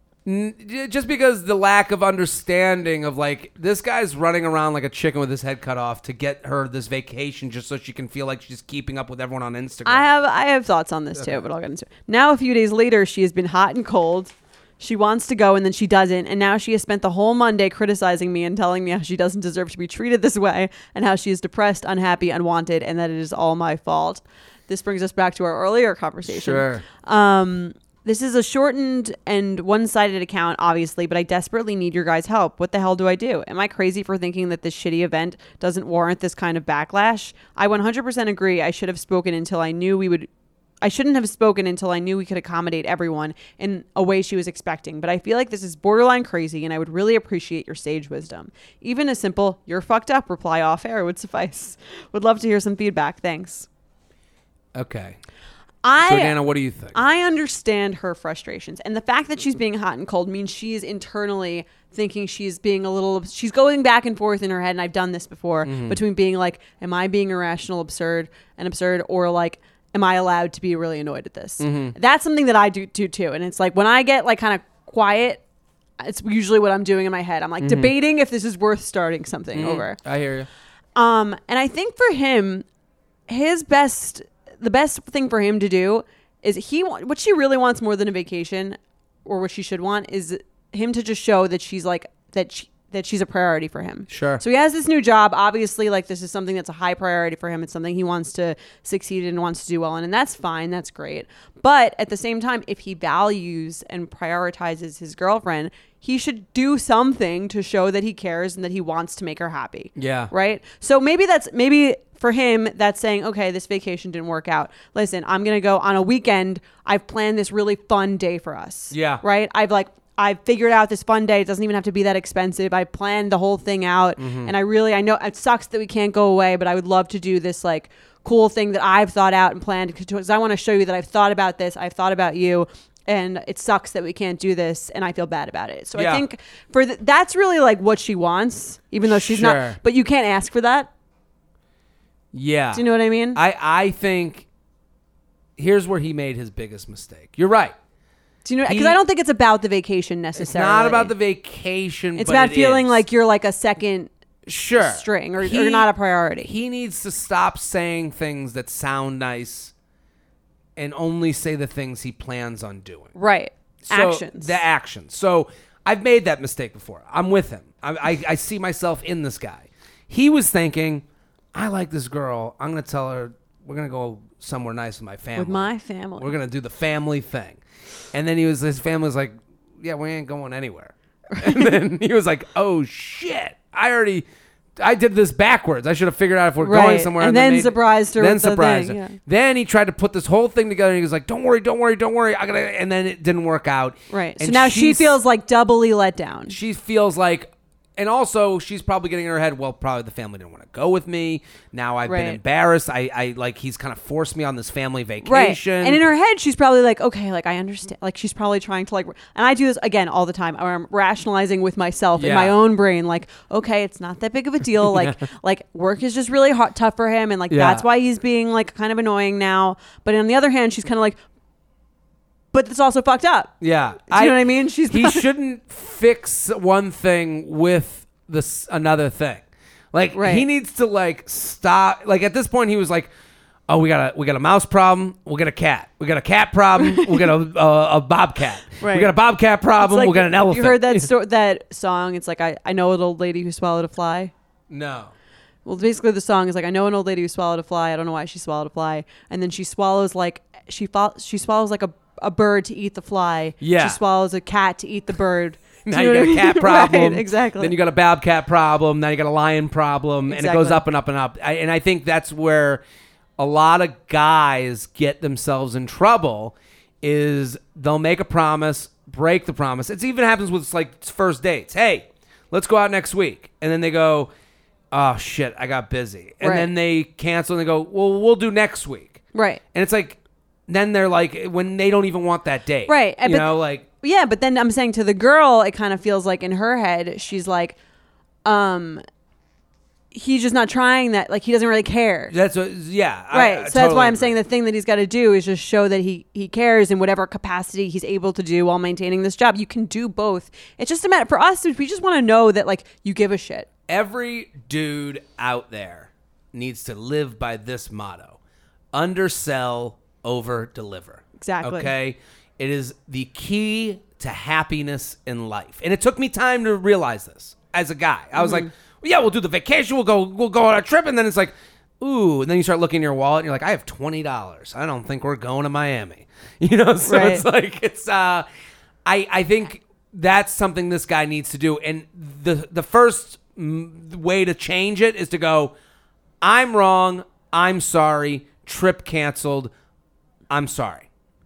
N- j- just because the lack of understanding of like this guy's running around like a chicken with his head cut off to get her this vacation just so she can feel like she's keeping up with everyone on Instagram. i have i have thoughts on this too but i'll get into it now a few days later she has been hot and cold she wants to go and then she doesn't and now she has spent the whole monday criticizing me and telling me how she doesn't deserve to be treated this way and how she is depressed unhappy unwanted and that it is all my fault this brings us back to our earlier conversation sure. Um, this is a shortened and one sided account, obviously, but I desperately need your guys' help. What the hell do I do? Am I crazy for thinking that this shitty event doesn't warrant this kind of backlash? I 100% agree. I should have spoken until I knew we would. I shouldn't have spoken until I knew we could accommodate everyone in a way she was expecting, but I feel like this is borderline crazy and I would really appreciate your sage wisdom. Even a simple, you're fucked up reply off air would suffice. Would love to hear some feedback. Thanks. Okay. I, So, Dana, what do you think? I understand her frustrations. And the fact that she's being hot and cold means she's internally thinking she's being a little, she's going back and forth in her head. And I've done this before between being like, am I being irrational, absurd, and absurd? Or like, am I allowed to be really annoyed at this? That's something that I do, do too. And it's like when I get like kind of quiet, it's usually what I'm doing in my head. I'm like debating if this is worth starting something over. I hear you. Um, and I think for him, his best, the best thing for him to do is he wa- what she really wants more than a vacation, or what she should want is him to just show that she's like that she, that she's a priority for him. Sure. So he has this new job. Obviously, like this is something that's a high priority for him. It's something he wants to succeed in, wants to do well in, and that's fine. That's great. But at the same time, if he values and prioritizes his girlfriend, he should do something to show that he cares and that he wants to make her happy. Yeah. Right. So maybe that's maybe for him that's saying, okay, this vacation didn't work out. Listen, I'm gonna go on a weekend. I've planned this really fun day for us. Yeah. Right right? I've like I've figured out this fun day. It doesn't even have to be that expensive. I planned the whole thing out, Mm-hmm. and I really I know it sucks that we can't go away, but I would love to do this like cool thing that I've thought out and planned because I want to show you that I've thought about this. I've thought about you. And it sucks that we can't do this, and I feel bad about it. So Yeah. I think for th- that's really like what she wants, even though she's Sure. not. But you can't ask for that. Yeah. Do you know what I mean? I I think here's where he made his biggest mistake. You're right. do you know? Because he- I don't think it's about the vacation It's necessarily. not about the vacation. It's but about it feeling is. like you're like a second sure string or- or not a priority. He needs to stop saying things that sound nice, and only say the things he plans on doing. right So, actions. The actions. So I've made that mistake before. I'm with him. I, I, I see myself in this guy. He was thinking, I like this girl. I'm going to tell her we're going to go somewhere nice with my family. with my family. We're going to do the family thing. And then he was, his family was like, yeah, we ain't going anywhere. and then he was like, oh shit, I already, I did this backwards. I should have figured out if we're going Right. somewhere. And then surprised her Then with the surprised thing, her. yeah. Then he tried to put this whole thing together. and He was like, "Don't worry, don't worry, don't worry." I gotta, and then it didn't work out. right. So And now she she's- feels like doubly let down. she feels like, and also she's probably getting in her head. Well, probably the family didn't want to go with me. Now I've Right. been embarrassed. I, I like he's kind of forced me on this family vacation. Right. And in her head, she's probably like, okay, like I understand. Like she's probably trying to like, and I do this again all the time. where I'm rationalizing with myself in Yeah. my own brain, like, okay, it's not that big of a deal. Like, like work is just really hot, tough for him. And like, Yeah. that's why he's being like kind of annoying now. But on the other hand, she's kind of like, but it's also fucked up. yeah, do you know what I mean? She's he probably- shouldn't fix one thing with this another thing. Like Right. he needs to like stop. Like at this point, he was like. Oh, we got a we got a mouse problem. We got a cat. We got a cat problem. we got a a, a bobcat. Right. We got a bobcat It's problem. like, we got an elephant. You heard that sto- that song? It's like I, I know an old lady who swallowed a fly. No. Well, basically, the song is like, I know an old lady who swallowed a fly. I don't know why she swallowed a fly, and then she swallows like she fo- she swallows like a a bird to eat the fly. Yeah. She swallows a cat to eat the bird. Do Now know you what got I a cat mean? problem. Right, exactly. Then you got a bobcat problem. Now you got a lion problem, and it goes Exactly. up and up and up. I, and I think that's where a lot of guys get themselves in trouble. Is they'll make a promise, break the promise. It even happens with like first dates. Hey, let's go out next week, and then they go, "Oh shit, I got busy," and Right. then they cancel and they go, "Well, we'll do next week," right. and it's like. Then they're like when they don't even want that date, Right, You and but- know, like Yeah, but then I'm saying to the girl, it kind of feels like in her head, she's like, um, he's just not trying that. Like he doesn't really care. that's what, yeah, I- right I so that's totally why i'm agree. saying the thing that he's got to do is just show that he he cares in whatever capacity he's able to do while maintaining this job you can do both it's just a matter for us we just want to know that like you give a shit every dude out there needs to live by this motto undersell over deliver Exactly. okay it is the key to happiness in life and it took me time to realize this as a guy i was like well, yeah we'll do the vacation we'll go we'll go on a trip and then it's like ooh and then you start looking in your wallet and you're like i have $20 i don't think we're going to miami you know so Right. it's like it's uh i i think that's something this guy needs to do and the the first mm, way to change it is to go i'm wrong i'm sorry trip canceled i'm sorry